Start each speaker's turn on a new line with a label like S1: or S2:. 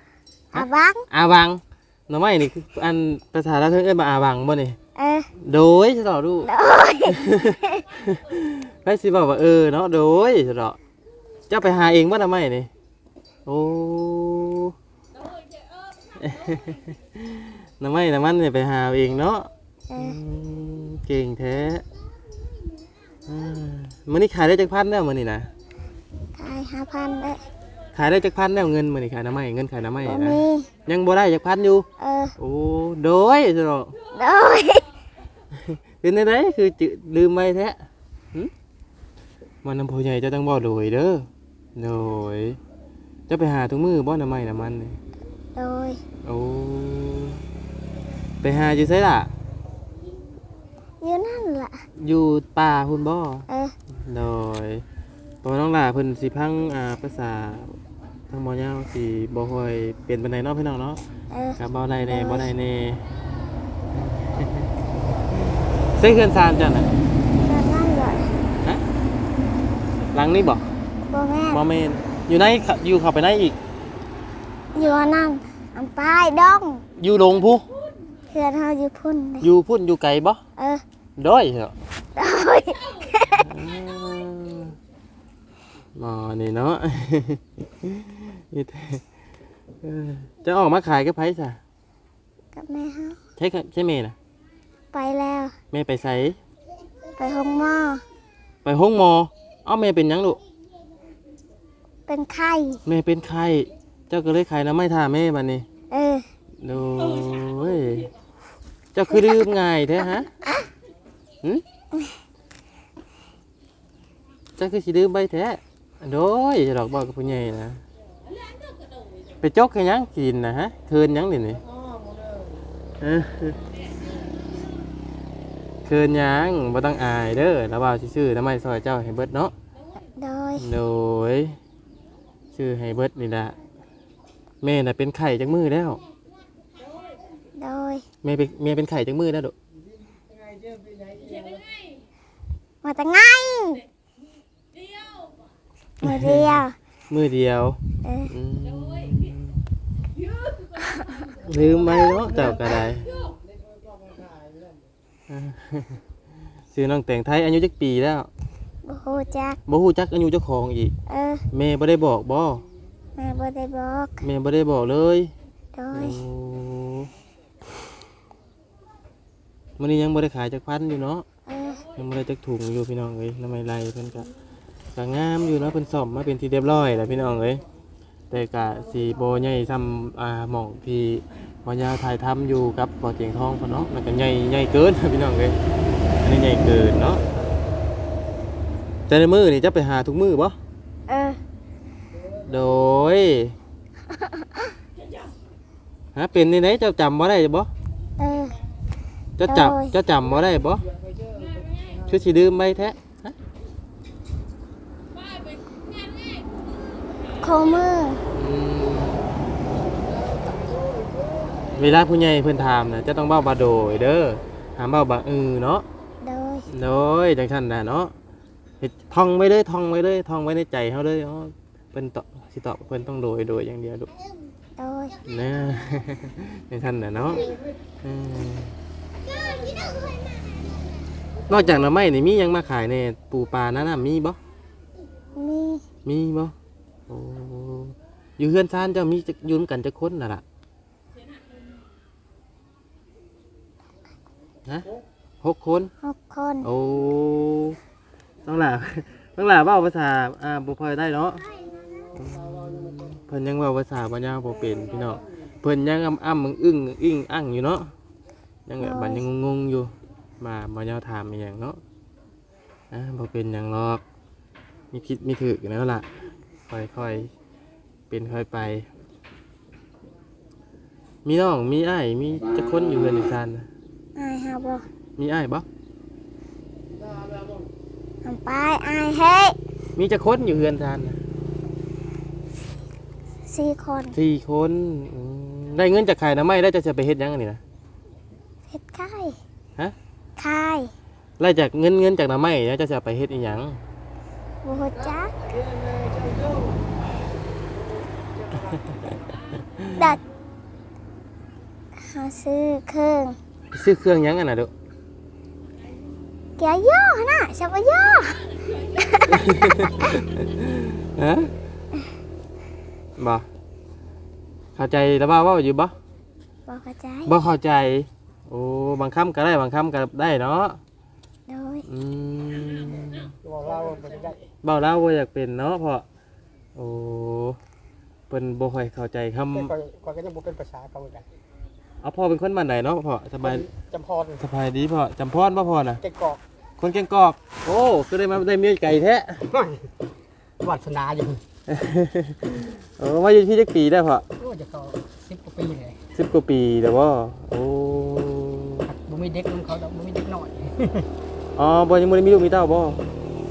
S1: อาบัง
S2: อาวังหน่อไม้นี่คืออันภาษาลาวเพิ่นเอิ้นมาอาวังบ่นี่
S1: เออ
S2: โดยใช่หรอลูก
S1: โดย
S2: ไปสิบอกว่าเออเนาะโดยใช่หรอเจ้าไปหาเองบ่หน่อไม้นี่โอ้หน่อไม้น้ำมันเนี่ยไปหาเอาเองเนาะ
S1: เอ
S2: อื
S1: อ
S2: ม เก่งแท้อ่ามื้อนี้ขายได้จักพันแล้วมื้อนี้นะ
S1: ขายห้าพันเลย
S2: ขายได้จักพันแล้วเงินมื้อนี้ขายน้ำไม้เงินขายน้ำไม้
S1: บ่
S2: นะ
S1: มี
S2: ยังบ่ได้จักพันอยู่
S1: เออ
S2: โอ้โดยสิเนาะ
S1: โดย
S2: เป็นได้ไดคือจืลืมไว้แท้หึมันน้ำผู้ใหญ่เจะต้องบ่โดยเด้อโดยจะไปหาทุกมือบ่น้ำไม้น้ำมันนี่
S1: โดย
S2: โอ้ไปหาอยู่ไสล่ะ
S1: อยู่นั่นล่ะ
S2: อยู่ป่าพุ่นบ่
S1: เออ
S2: โดยเพราะว่าน้องหลาเพิ่นสิพังอ่าภาษาทางบ่ยาวสิบ่ค่อยเปลี่ยนปานใดเนาะพี่น้องเนาะ
S1: เออ
S2: กับบ่ได้แน่บ่ได้แน่ใส่เครื่องซานจ้ะน่ะ
S1: นั่นนั่นเลย
S2: ฮะหลังนี้บ่
S1: โบแม่น
S2: บ่แม่นอยู่ในเข้าอยู่เข้าไปในอีก
S1: อยู่อันนั่นอันปลายดอง
S2: อยู่ลงผู้
S1: เพื่อนเขาอยู่พุ่นเลย
S2: อยู่พุ่นอยู่ไกลบ่
S1: เออ
S2: ด้อยเหรอ
S1: โดย
S2: อืมหมอนี่เนาะนี่แท้เออจะออกมาขายกับไผซะ
S1: กับแม่เขา
S2: ใช่ค่ะใช่เมย์นะ
S1: ไปแล้ว
S2: เมย์ไปใส่
S1: ไปห้องหม้อ
S2: ไปห้องหมอเอ้าเมย์เป็นหยังลูก
S1: เป็นไข้
S2: เมย์เป็นไข้เจ้าก็เลยไข้แล้วไม่ท่าเมย์บัดนี้
S1: เออ
S2: โอ้ยเจ้าคือลืมง่ายแท้ฮะ หึเจ้าคือสิลืมไปแท้โดยจะดอกบอกกับผู้ใหญ่นะไปจกให้หยังกินนะฮะเคินหยังนี่นี่เออเคินหยังบ่ต้องอายเด้อแล้วว่าสิซื้อทำไมซอยเจ้าให้เบิดเนาะ
S1: โดย
S2: โดยชื่อไฮเบิร์ดนี่ละแม่น่ะเป็นไข่จากมือแล้ว
S1: โดย
S2: แม่เป็นแม่เป็นไข่จากมือแล้วดุ
S1: มาแต่ไงมือเดียว
S2: มือเดียว
S1: เออ
S2: อืมลืมไปเนาะเจ้าก็ได้ชื่อน้องแต่งไทยอายุจักปีแล้ว
S1: บฮูจัก
S2: บ่ฮู้จักอายุเจ้าของอีก
S1: เออ
S2: แม่บ่ได้บอกบ่
S1: แม่บ่ได้บอก
S2: แม่บ่ได้บอกเลย
S1: โด
S2: โอ้
S1: ย
S2: มื้อนี้ยังบ่ได้ขายจักพันอยู่เนาะ
S1: เออ
S2: ยังบ่ได้จักถุงอยู่พี่น้องเอ้ยน้ำไม้ไหลเพิ่นก็ก็งามอยู่เนาะเพิ่นซ่อมมาเป็นที่เรียบร้อยแล้วพี่น้องเอ้ยแต่ก็สิบ่ใหญ่ซ้ำอ่าหม่องที่บ่ยาวถ่ายทำอยู่กับบ่อเจียงทองเพิ่นเนาะมันก็ใหญ่ใหญ่เกิน พี่น้องเอ้ยอันนี้ใหญ่เกินเนาะแต่ในมือนี่จะไปหาทุกมือบ่
S1: เออ
S2: โดยฮะเป็นนี่ไหนเจ้าจำบ่ได้บ่
S1: เออ
S2: เจ้าจับ
S1: โดย
S2: เจ้าจำบ่ได้บ่ คือสิดื่มไปแท้ฮะ
S1: โคมือ
S2: อืมเวลาผู้ใหญ่เพิ่นถามน่ะจะต้องเว้าบ่าโดยเด้อห้ามเว้าบ่าอือเนาะ
S1: โดย
S2: โดยจังซั่นน่ะเนาะเฮ็ดท่องไว้เลยท่องไว้เลยท่องไว้ในใจเฮาเลยอ๋อเพิ่นตอบสิตอบเพิ่นต้องโดยโดยอย่างเดียวลูก
S1: โดย
S2: นะ จังซั่นน่ะเนาะอืม นอกจากหน่อไม้นี่มีหยังมาขายในปูปลานั่นน่ะมีบ่
S1: มี
S2: มีบ่โอ้อยู่เฮือนซานเจ้ามีจักอยืนกันจะคนน่ะล่ะฮะหกคน
S1: หกคน
S2: โอ้ต้องหล่ะต้องหล่ะเว้าภาษา อ่าบ่พอได้เนาะอืมเพิ่นยังเว้าภาษาบ่ยาวบ่เป็นพี่น้องเพิ่นยังอ้ำอ้ำมึงอึ้งอิ้งอั้งอยู่เนาะยังแบบบัดยังงงๆอยู่ มาบ่ยาวถามอีหยังเนาะอ่าบ่เป็นหยังหรอก มีผิดมีถูกอยู่แล้วล่ะ ค่อยๆ เป็นค่อยไป มีน้องมีอ้ายมีจะคนอยู่เรือนอีสานน่ะ
S1: อายฮาบ
S2: มีอ้ายบ่
S1: ทำไปอายเฮ้ย
S2: มีจะคนอยู่เรือนอีสานน่ะ
S1: สี่คน
S2: สี่คนอืมได้เงินจากขายน้ำไม้ได้วจะจะไปเฮ็ดหยังอันนี้นะ
S1: เฮ็ดค่าย
S2: ฮะ
S1: ค่าย
S2: ไล่จากเงินเงินจากน้ำไม้แล้วจะจะไปเฮ็ดอีหยัง
S1: บูฮูจักดัดหาซื้อเครื่อง
S2: ซื้อเครื่องหยังอันน่ะเด้อ
S1: แกย่อนะชาวย่อ
S2: ฮะบ่เข้าใจแล้วว่าเว่าอยู่บ่
S1: บอกกระจาย
S2: บ่เข้าใจ โอ้บางคำก็ได้บางคำก็ได้เนาะ
S1: โดย
S2: อืม
S3: บอกเราบ่ได้
S2: เบาเล่าบ่อยากเป็นเนาะเพราะโอ้เพิ่นบ่ค่อยเข้าใจคำ
S3: แต่ก่อนก่อนก็ยังบ่เป็นภาษาเขาเหมือนกัน
S2: เอาพ่อเป็นคนบ้านไหนเนาะพ่อสบาย
S3: จำพร
S2: สบายดีพ่อจำพรบ่พ่อน่ะ
S3: เก่งกอก
S2: คนเก่งกอก โอ้คือได้มาได้เมียไก่แท้
S3: วาสนาอยู่
S2: เออมาอยู่ที่จักปีได้พ่อ
S3: โอ้จะเข้า10กว่าปีเลย
S2: 10กว่าปีแล้วบ่โอ้
S3: บ่ มีเด็กนำเขาดอกบ่มีเด็กน้อย
S2: อ๋อบ่ยังบ่ได้มีลูกมีเต้าบ่